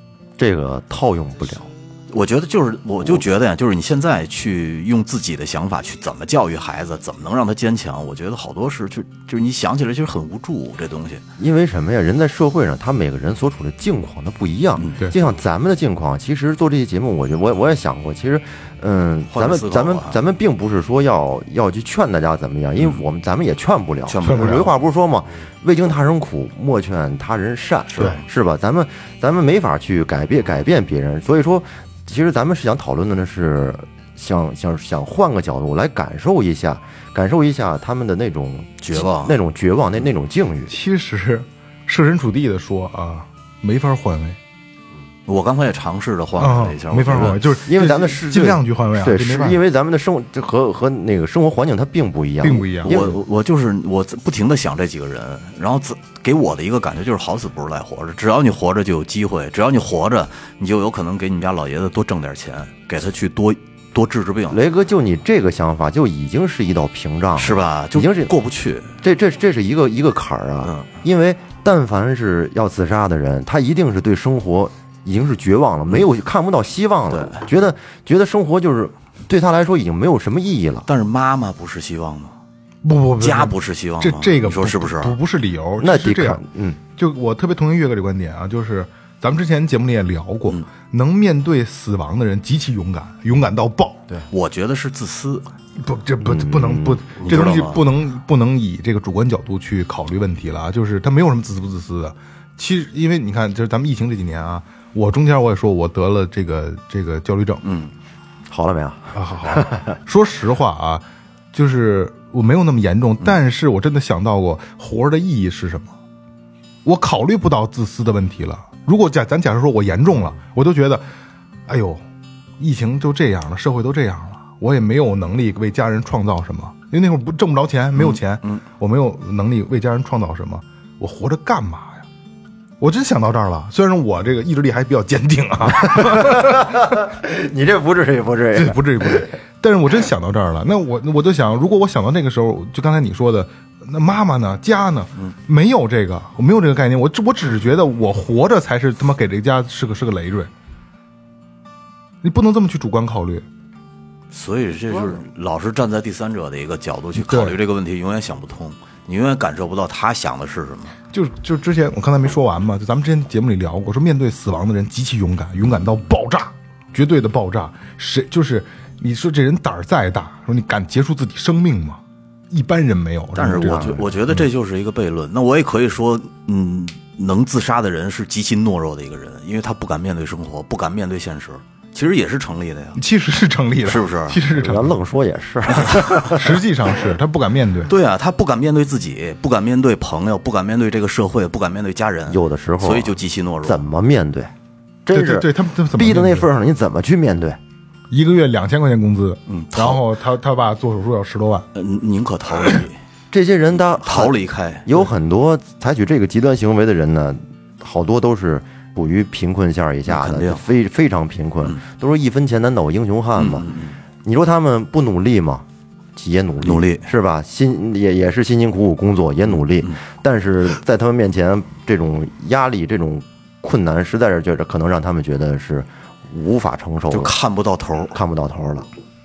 这个套用不了。我觉得就是，我就觉得呀，就是你现在去用自己的想法去怎么教育孩子，怎么能让他坚强？我觉得好多事就就是你想起来其实很无助，这东西因为什么呀？人在社会上，他每个人所处的境况他不一样。对就像咱们的境况，其实做这些节目，我觉我我也想过，其实，嗯，换咱位们思考咱们啊咱们并不是说要要去劝大家怎么样，因为我们咱们也劝不了。劝不了有句话不是说吗？未经他人苦，莫劝他人善，是对是吧？咱们咱们没法去改变改变别人，所以说，其实咱们是想讨论的呢是。想想想换个角度来感受一下，感受一下他们的那种绝望那种绝望，那那种境遇。其实设身处地的说啊，没法换位我刚才也尝试着换啊了一下，，没法换位，位。就是因为咱们就是尽量去换位啊，对，这没是办法因为咱们的生这和和那个生活环境它并不一样，并不一样因为我我就是我不停的想这几个人，然后自给我的一个感觉就是好死不如赖活着，只要你活着就有机会，只要你活着，你就有可能给你们家老爷子多挣点钱，给他去多多治治病，雷哥，就你这个想法就已经是一道屏障了，是吧？就已经是过不去，这这这是一个一个坎儿啊，因为但凡是要自杀的人，他一定是对生活已经是绝望了，没有看不到希望了，觉得觉得生活就是对他来说已经没有什么意义了。但是妈妈不是希望吗？不不不家不是希望吗这啊这个你说是不是？不不是理由，那是得这样看，，嗯，就我特别同意岳哥这观点啊，就是咱们之前节目里也聊过，嗯能面对死亡的人极其勇敢，勇敢到爆。对，我觉得是自私。不，这不不能不，嗯你这知道东西吗不能不能以这个主观角度去考虑问题了啊，就是他没有什么自私不自私的。其实因为你看，就是咱们疫情这几年啊，我中间我也说我得了这个这个焦虑症，嗯，好了没有？啊，好好。说实话啊，就是我没有那么严重，但是我真的想到过活着的意义是什么。我考虑不到自私的问题了。如果假咱假设说我严重了，我都觉得，哎呦，疫情就这样了，社会都这样了，我也没有能力为家人创造什么，因为那会儿不挣不着钱，没有钱，我没有能力为家人创造什么，我活着干嘛呀？我真想到这儿了。虽然我这个意志力还比较坚定啊，你这不至于，不至这于。不至于，不至于。但是我真想到这儿了，那我我就想，如果我想到那个时候，就刚才你说的，那妈妈呢，家呢，嗯没有这个，我没有这个概念，我只我只是觉得我活着才是他妈给这个家是个是个累赘，你不能这么去主观考虑。所以这就是老是站在第三者的一个角度去考虑这个问题，永远想不通，你永远感受不到他想的是什么。嗯就是就之前我刚才没说完嘛，就咱们之前节目里聊过，说面对死亡的人极其勇敢，勇敢到爆炸，绝对的爆炸。谁就是你说这人胆儿再大，说你敢结束自己生命吗？一般人没有。但是这我样的觉人我觉得嗯这就是一个悖论。那我也可以说，嗯，能自杀的人是极其懦弱的一个人，因为他不敢面对生活，不敢面对现实，其实也是成立的呀。嗯其实是成立的，是不是其实是成咱立愣说也是，的，实际上是他不敢面对。对啊，他不敢面对自己，不敢面对朋友，不敢面对这个社会，不敢面对家人，有的时候啊所以就极其懦弱。怎么面对？对真对是对，他们他们怎么逼到那面对份儿上，你怎么去面对？一个月两千块钱工资，嗯然后他他爸做手术要十多万，呃宁可逃 离，这些人他逃离开。有很多采取这个极端行为的人呢，好多都是处于贫困线儿以下那肯定嗯的，非非常贫困，都说一分钱难倒英雄汉嘛。你说他们不努力吗？也努力，努力嗯是吧？辛也也是辛辛苦苦工作，也努力，但是在他们面前，这种压力、这种困难，实在是觉得可能让他们觉得是无法承受的，就看不到头儿。看不到头了。